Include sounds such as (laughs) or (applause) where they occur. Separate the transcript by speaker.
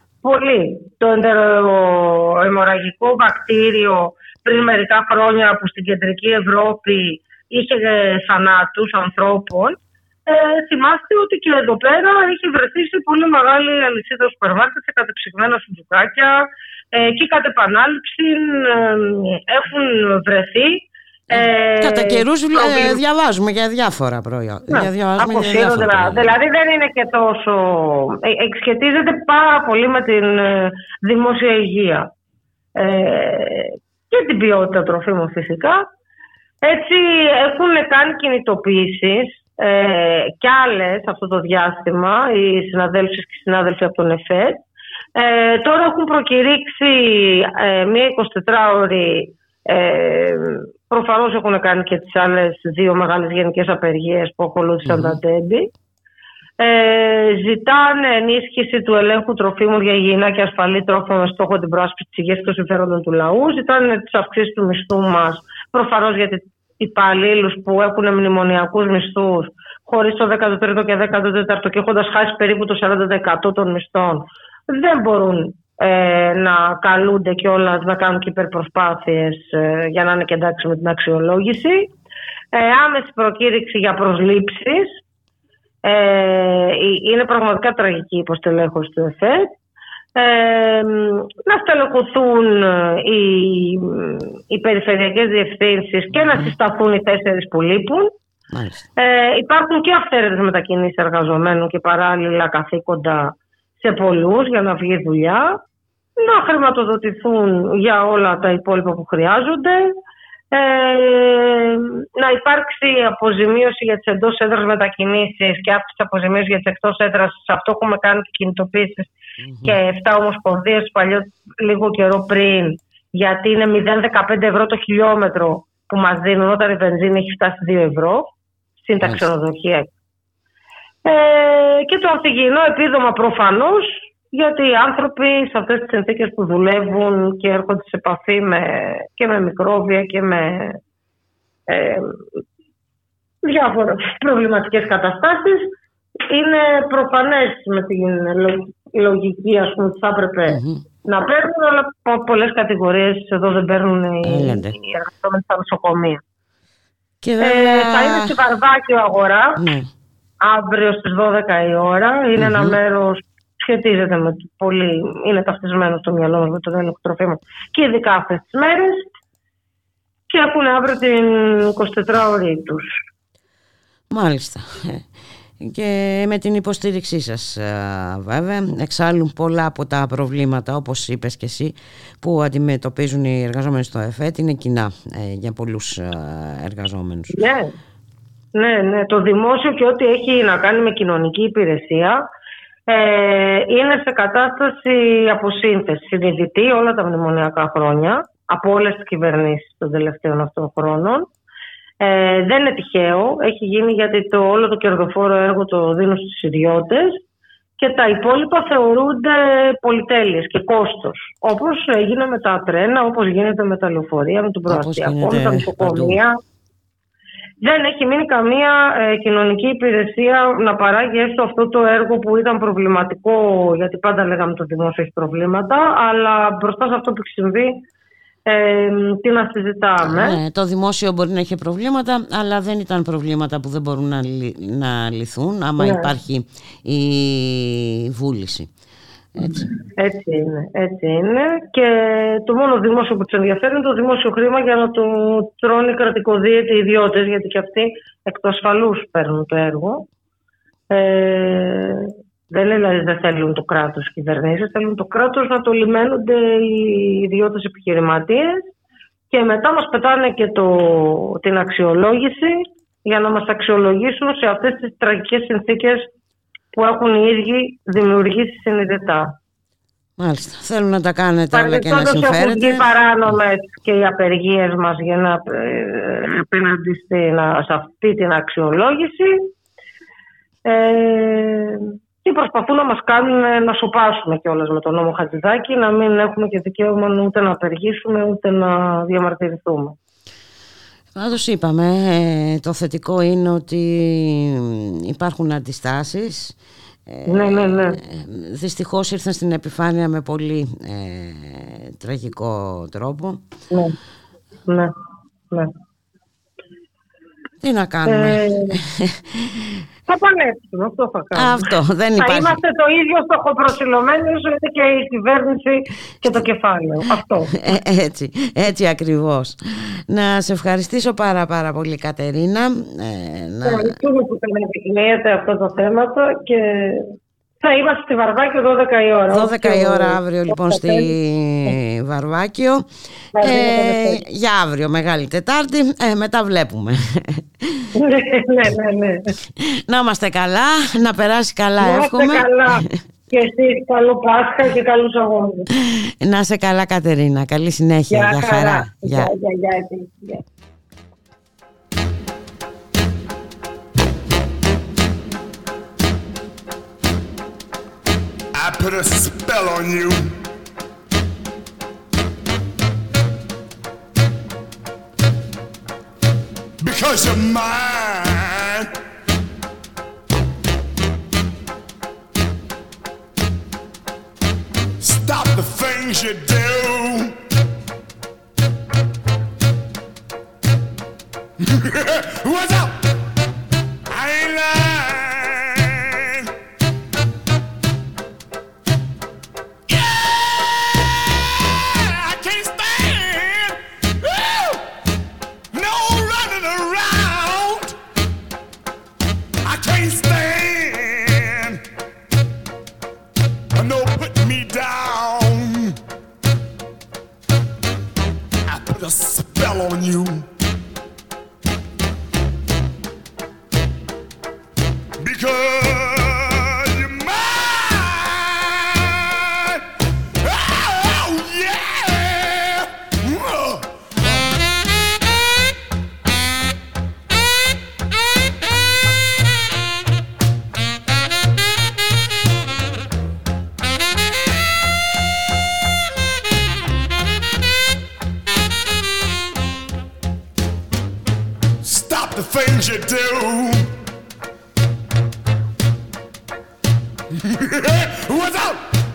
Speaker 1: Πολύ. Το εντεροαιμορραγικό βακτήριο πριν μερικά χρόνια που στην κεντρική Ευρώπη είχε θανάτους ανθρώπων ε, θυμάστε ότι και εδώ πέρα έχει βρεθεί σε πολύ μεγάλη αλυσίδα σούπερ μάρκετ, σε κατεψυγμένα σουτζουκάκια ε, και κατ' επανάληψη ε, έχουν βρεθεί.
Speaker 2: Ε, Κατά καιρούς ε, διαβάζουμε για διάφορα προϊόντα.
Speaker 1: Ναι, για διάφορα δηλαδή δεν είναι και τόσο. Ε, εξχετίζεται πάρα πολύ με την δημόσια υγεία. και την ποιότητα τροφίμων φυσικά. Έτσι έχουν κάνει κινητοποιήσεις ε, κι άλλες αυτό το διάστημα, οι συναδέλφοι και οι συνάδελφοι από τον ΕΦΕΤ. Ε, τώρα έχουν προκηρύξει ε, μία 24ωρη, ε, προφανώς έχουν κάνει και τις άλλες δύο μεγάλες γενικές απεργίες που ακολούθησαν τα τέμπη. Ε, ζητάνε ενίσχυση του ελέγχου τροφίμων για υγιεινά και ασφαλή τρόφιμα με στόχο την προάσπιση της υγείας και των συμφέροντων του λαού. Ζητάνε τις αυξήσεις του μισθού μας, προφανώς γιατί υπαλλήλους που έχουν μνημονιακούς μισθούς χωρίς το 13ο και 14ο και έχοντας χάσει περίπου το 40% των μισθών, δεν μπορούν ε, να καλούνται κιόλας να κάνουν και υπερπροσπάθειες ε, για να είναι και εντάξει με την αξιολόγηση. Ε, άμεση προκήρυξη για προσλήψεις. Ε, είναι πραγματικά τραγική υποστελέχωση του ΕΦΕΤ ε, να στελεχωθούν ε, οι, οι περιφερειακές διευθύνσεις και να συσταθούν οι τέσσερις που λείπουν. Ε, υπάρχουν και αυθαίρετες μετακινήσεις εργαζομένων και παράλληλα καθήκοντα σε πολλούς για να βγει δουλειά. Να χρηματοδοτηθούν για όλα τα υπόλοιπα που χρειάζονται. Ε, να υπάρξει αποζημίωση για τις εντός έδρας μετακινήσεις και αύξηση αποζημίωσης για τις εκτός έδρας. Σε αυτό έχουμε κάνει και κινητοποίησεις και 7 ομοσπονδίες παλιό λίγο καιρό πριν γιατί είναι 0,15 ευρώ το χιλιόμετρο που μας δίνουν όταν η βενζίνη έχει φτάσει 2 ευρώ στην τα ξενοδοχεία. Ε, και το ανθυγιεινό επίδομα προφανώς γιατί οι άνθρωποι σε αυτές τις συνθήκες που δουλεύουν και έρχονται σε επαφή με, και με μικρόβια και με ε, διάφορες προβληματικές καταστάσεις είναι προφανές με την λογική ας πούμε, ότι θα επρεπε να παίρνουν, αλλά πολλές κατηγορίες εδώ δεν παίρνουν οι, οι εργαζόμενοι στα νοσοκομεία.
Speaker 2: Και βέβαια...
Speaker 1: ε, θα είναι στη Βαρβάκιο αγοράς
Speaker 2: ναι.
Speaker 1: αύριο στις 12 η ώρα. ειναι ένα μέρος σχετίζεται με πολύ, είναι ταυτισμένο στο μυαλό μας με το έλεγχο τροφίμων και ειδικά αυτές τις μέρες και έχουν αύριο την 24 ώρη τους.
Speaker 2: Μάλιστα και με την υποστήριξή σας βέβαια εξάλλου πολλά από τα προβλήματα όπως είπες και εσύ που αντιμετωπίζουν οι εργαζόμενοι στο ΕΦΕΤ είναι κοινά ε, για πολλούς εργαζόμενους.
Speaker 1: Ναι. ναι, ναι, το δημόσιο και ό,τι έχει να κάνει με κοινωνική υπηρεσία ε, είναι σε κατάσταση αποσύνθεσης συνειδητή όλα τα μνημονιακά χρόνια από όλες τις κυβερνήσεις των τελευταίων αυτών χρόνων ε, δεν είναι τυχαίο. Έχει γίνει γιατί το, όλο το κερδοφόρο έργο το δίνουν στους ιδιώτες και τα υπόλοιπα θεωρούνται πολυτέλειες και κόστος. Όπως έγινε με τα τρένα, όπως γίνεται με τα λεωφορεία, με τον προαστιακό, με τα νοσοκομεία. Δεν έχει μείνει καμία ε, κοινωνική υπηρεσία να παράγει έστω αυτό το έργο που ήταν προβληματικό, γιατί πάντα λέγαμε το δημόσιο έχει προβλήματα, αλλά μπροστά σε αυτό που έχει συμβεί ε, τι να συζητάμε.
Speaker 2: Ναι, το δημόσιο μπορεί να έχει προβλήματα, αλλά δεν ήταν προβλήματα που δεν μπορούν να, να λυθούν άμα ναι. υπάρχει η βούληση. Έτσι.
Speaker 1: έτσι είναι, έτσι είναι. Και το μόνο δημόσιο που τους ενδιαφέρει είναι το δημόσιο χρήμα για να το τρώνε κρατικοδίαιτοι οι ιδιώτες, γιατί και αυτοί εκ του ασφαλούς παίρνουν το έργο. Ε, Δεν είναι δηλαδή δεν θέλουν το κράτος οι κυβερνήσεις, θέλουν το κράτος να το λιμένονται οι ιδιώτες επιχειρηματίες και μετά μας πετάνε και το, την αξιολόγηση για να μας αξιολογήσουν σε αυτές τις τραγικές συνθήκες που έχουν οι ίδιοι δημιουργήσει συνειδητά.
Speaker 2: Μάλιστα. Θέλουν να τα κάνετε όλα και να
Speaker 1: Παρεμπιπτόντως έχουν
Speaker 2: συμφέρετε.
Speaker 1: βγει παράνομες και οι απεργίες μας για να ε, απέναντι στην- σε αυτή την αξιολόγηση ε, και προσπαθούν να μας κάνουν ε, να σοπάσουμε κιόλας με τον νόμο Χατζηδάκη να μην έχουμε και δικαίωμα ούτε να απεργήσουμε ούτε να διαμαρτυρηθούμε.
Speaker 2: Πάντως είπαμε, ε, το θετικό είναι ότι υπάρχουν αντιστάσεις. Ε,
Speaker 1: Ναι, ναι, ναι.
Speaker 2: ε, Δυστυχώς ήρθαν στην επιφάνεια με πολύ ε, τραγικό τρόπο.
Speaker 1: Ναι, ναι, ναι.
Speaker 2: Τι να κάνουμε.
Speaker 1: Ε, (laughs) θα πανέψουμε, αυτό θα κάνουμε.
Speaker 2: Αυτό, δεν
Speaker 1: Θα
Speaker 2: υπάρχει.
Speaker 1: είμαστε το ίδιο στοχοπροσιλωμένοι όσο είναι και η κυβέρνηση και το κεφάλαιο. Αυτό.
Speaker 2: Ε, έτσι, έτσι ακριβώς. Να σε ευχαριστήσω πάρα πάρα πολύ Κατερίνα. Ε, να...
Speaker 1: Ευχαριστούμε που τα επικοινωνείτε αυτά τα θέματα και θα είμαστε στη Βαρβάκιο 12 η ώρα.
Speaker 2: 12 η ώρα αύριο λοιπόν στη Βαρβάκιο.
Speaker 1: Βαρβάκιο,
Speaker 2: ε,
Speaker 1: το
Speaker 2: για αύριο Μεγάλη Τετάρτη. Ε, μετά βλέπουμε.
Speaker 1: Ναι, ναι, ναι, ναι.
Speaker 2: να είμαστε καλά να περάσει καλά
Speaker 1: Να είστε
Speaker 2: εύχομαι.
Speaker 1: καλά. Και εσείς καλό Πάσχα και καλούς αγώνες.
Speaker 2: να είσαι καλά Κατερίνα. Καλή συνέχεια. Για χαρά.
Speaker 1: Γεια,
Speaker 2: Γεια.
Speaker 1: γεια, γεια,
Speaker 3: put a spell on you. Because you're mine. Stop the things you do. (laughs) What's up? Stand no put me down. I put a spell on you.